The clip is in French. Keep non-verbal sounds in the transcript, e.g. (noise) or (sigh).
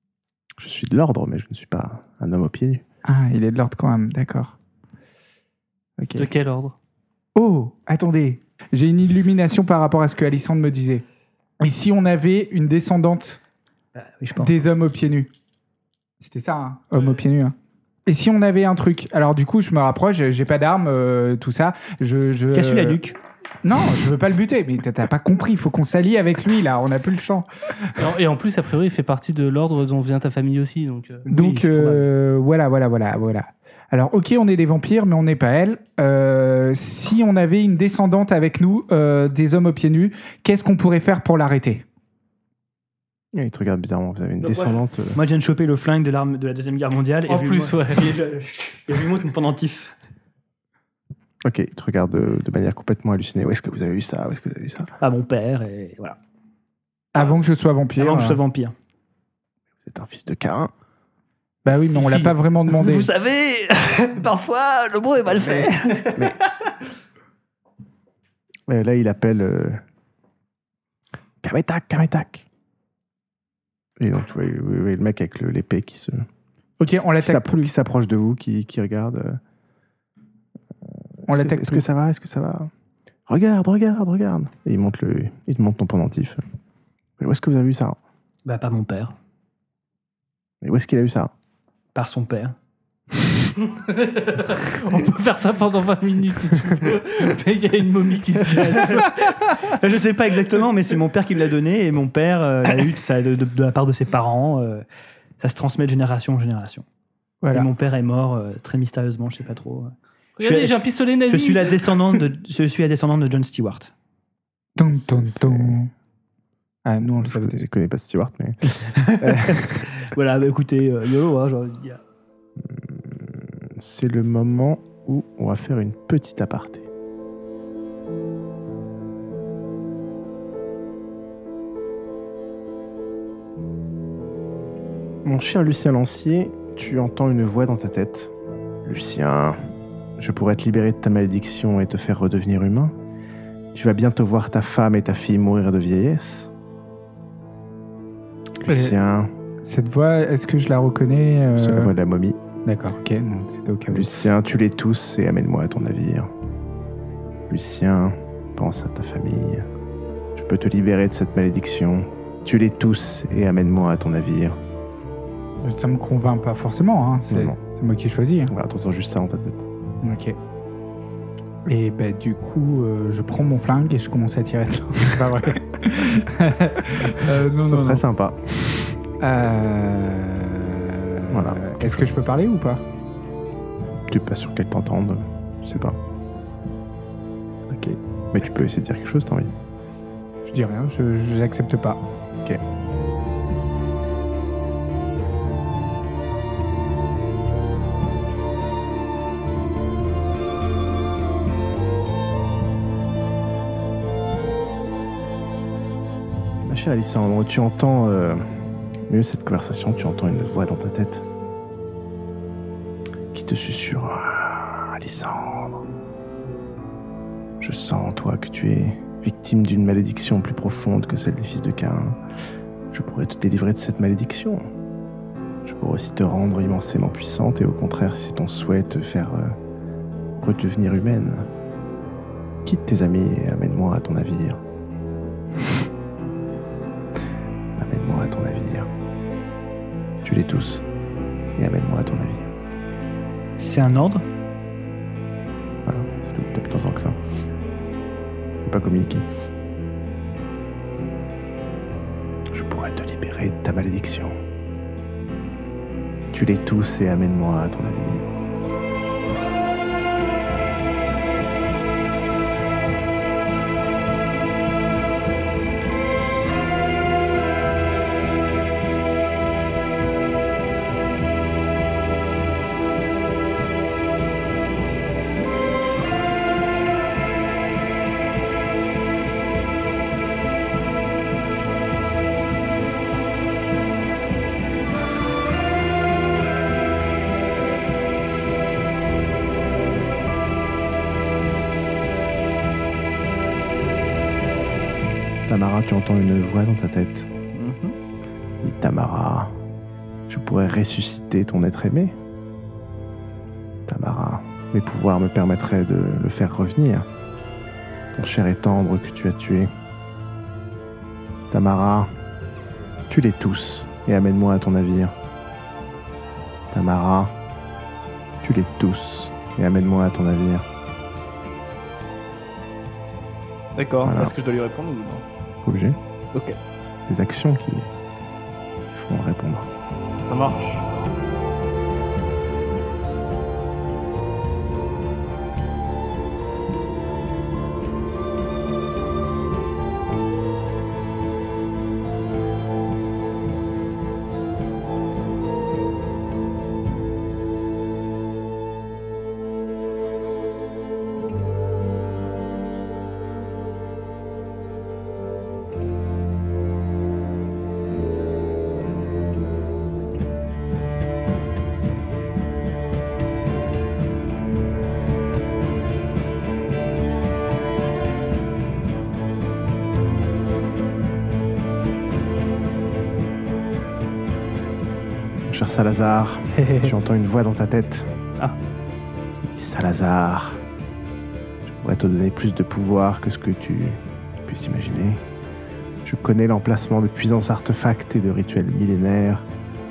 Je suis de l'ordre, mais je ne suis pas un homme aux pieds nus. Ah, il est de l'ordre quand même, d'accord. (laughs) Ok. De quel ordre Oh, attendez, j'ai une illumination par rapport à ce que Alissandre me disait. Et si on avait une descendante Bah, oui, je pense. des hommes aux pieds nus C'était ça, hein hommes aux pieds nus. hein. Et si on avait un truc Alors du coup, je me rapproche, j'ai pas d'arme, euh, tout ça. Je, je... euh, Casse-lui la nuque. Non, je veux pas le buter, mais t'as- t'as pas compris, faut qu'on s'allie avec lui là, on a plus le champ. et en, et en plus, a priori, il fait partie de l'ordre dont vient ta famille aussi. Donc, euh, Donc c'est probable. euh, voilà, voilà, voilà, voilà. Alors ok, on est des vampires, mais on n'est pas elle. Euh, si on avait une descendante avec nous, euh, des hommes aux pieds nus, qu'est-ce qu'on pourrait faire pour l'arrêter Il te regarde bizarrement. Vous avez une Donc, descendante. euh, Moi, je viens de choper le flingue de, l'arme- de la Deuxième Guerre mondiale. En plus, ouais. ouais. Et vu mon pendentif. Ok, il te regarde euh, de manière complètement hallucinée. Où est-ce que vous avez eu ça Où est-ce que vous avez eu ça À mon père, et voilà. Avant que je sois vampire. Avant que je sois euh, vampire. Vous êtes un fils de Cain. Bah oui, mais on l'a Fille. pas vraiment demandé. savez, (laughs) parfois, le monde est mal fait. Euh, là, il appelle euh, Kametak, Kametak. Et donc, tu vois, oui, oui, le mec avec le- l'épée qui se. Ok, on qui l'attaque s'appro- plus. Qui s'approche de vous, qui, qui regarde. euh, On Est-ce que- l'attaque Est-ce plus. que ça va Est-ce que ça va Regarde, regarde, regarde. Et il monte le, il te montre ton pendentif. Mais où est-ce que vous avez vu ça Bah, par mon père. Mais où est-ce qu'il a eu ça Par son père. (laughs) On peut faire ça pendant 20 minutes si tu (laughs) veux. Mais il y a une momie qui se (laughs) casse. Bah, Je sais pas exactement, mais c'est mon père qui me l'a donné. Et mon père euh, l'a eu de, sa- de- de- de la part de ses parents. euh, ça se transmet de génération en génération. Voilà. Et mon père est mort euh, très mystérieusement, je sais pas trop. Regardez, j'ai un pistolet nazi. Je suis la descendante de, je suis la descendante de John Stewart. Ton, ton, C'est- ton. Ah, nous, on le Je savait. connais, je connais pas Stewart, mais. Voilà, bah, écoutez, euh, YOLO, hein, j'ai envie de dire. C'est le moment où on va faire une petite aparté. Mon cher Lucien Lancier, tu entends une voix dans ta tête. Lucien, je pourrais te libérer de ta malédiction et te faire redevenir humain. Tu vas bientôt voir ta femme et ta fille mourir de vieillesse. Lucien, Cette voix, est-ce que je la reconnais euh, c'est la voix de la momie. D'accord, ok, non, c'était au cas où. Lucien, tue-les tous et amène-moi à ton navire. Lucien, pense à ta famille. Je peux te libérer de cette malédiction. Tue-les tous et amène-moi à ton navire. Ça me convainc pas forcément, hein, c'est Non. c'est moi qui choisis. hein. Voilà, t'entends juste ça dans ta tête. Ok. Et bah, du coup, euh, je prends mon flingue et je commence à tirer. Non, (laughs) c'est pas vrai. Euh, non, ça non, serait non. sympa. Euh, Voilà. Est-ce que je peux parler ou pas Tu es pas sûr qu'elle t'entende. Je sais pas. Ok. Mais tu peux essayer de dire quelque chose, t'as envie. Je dis rien, je je- j'accepte pas. Ma chère Alissandre, tu entends euh, mieux cette conversation, tu entends une voix dans ta tête qui te susurre Ah, Alissandre, je sens en toi que tu es victime d'une malédiction plus profonde que celle des fils de Cain. Je pourrais te délivrer de cette malédiction. Je pourrais aussi te rendre immensément puissante et au contraire, si ton souhait te faire euh, redevenir humaine, quitte tes amis et amène-moi à ton navire. Amène-moi à ton navire. Tue-les tous et amène-moi à ton navire. C'est un ordre. Voilà, c'est tout. T'as plus d'enfants que ça. Je peux pas communiquer. Je pourrais te libérer de ta malédiction. Tue-les tous et amène-moi à ton navire. Tamara, tu entends une voix dans ta tête. Mhm. Mais Tamara, je pourrais ressusciter ton être aimé. Tamara, mes pouvoirs me permettraient de le faire revenir. Ton cher et tendre que tu as tué. Tamara, tue-les tous et amène-moi à ton navire. Tamara, tue-les tous et amène-moi à ton navire. D'accord. Voilà. Est-ce que je dois lui répondre ou non Pas Obligé Ok. C'est tes actions qui feront répondre. Ça marche. cher Salazar. Tu entends une voix dans ta tête. Ah. Il dit, Salazar, je pourrais te donner plus de pouvoir que ce que tu puisses imaginer. Je connais l'emplacement de puissants artefacts et de rituels millénaires.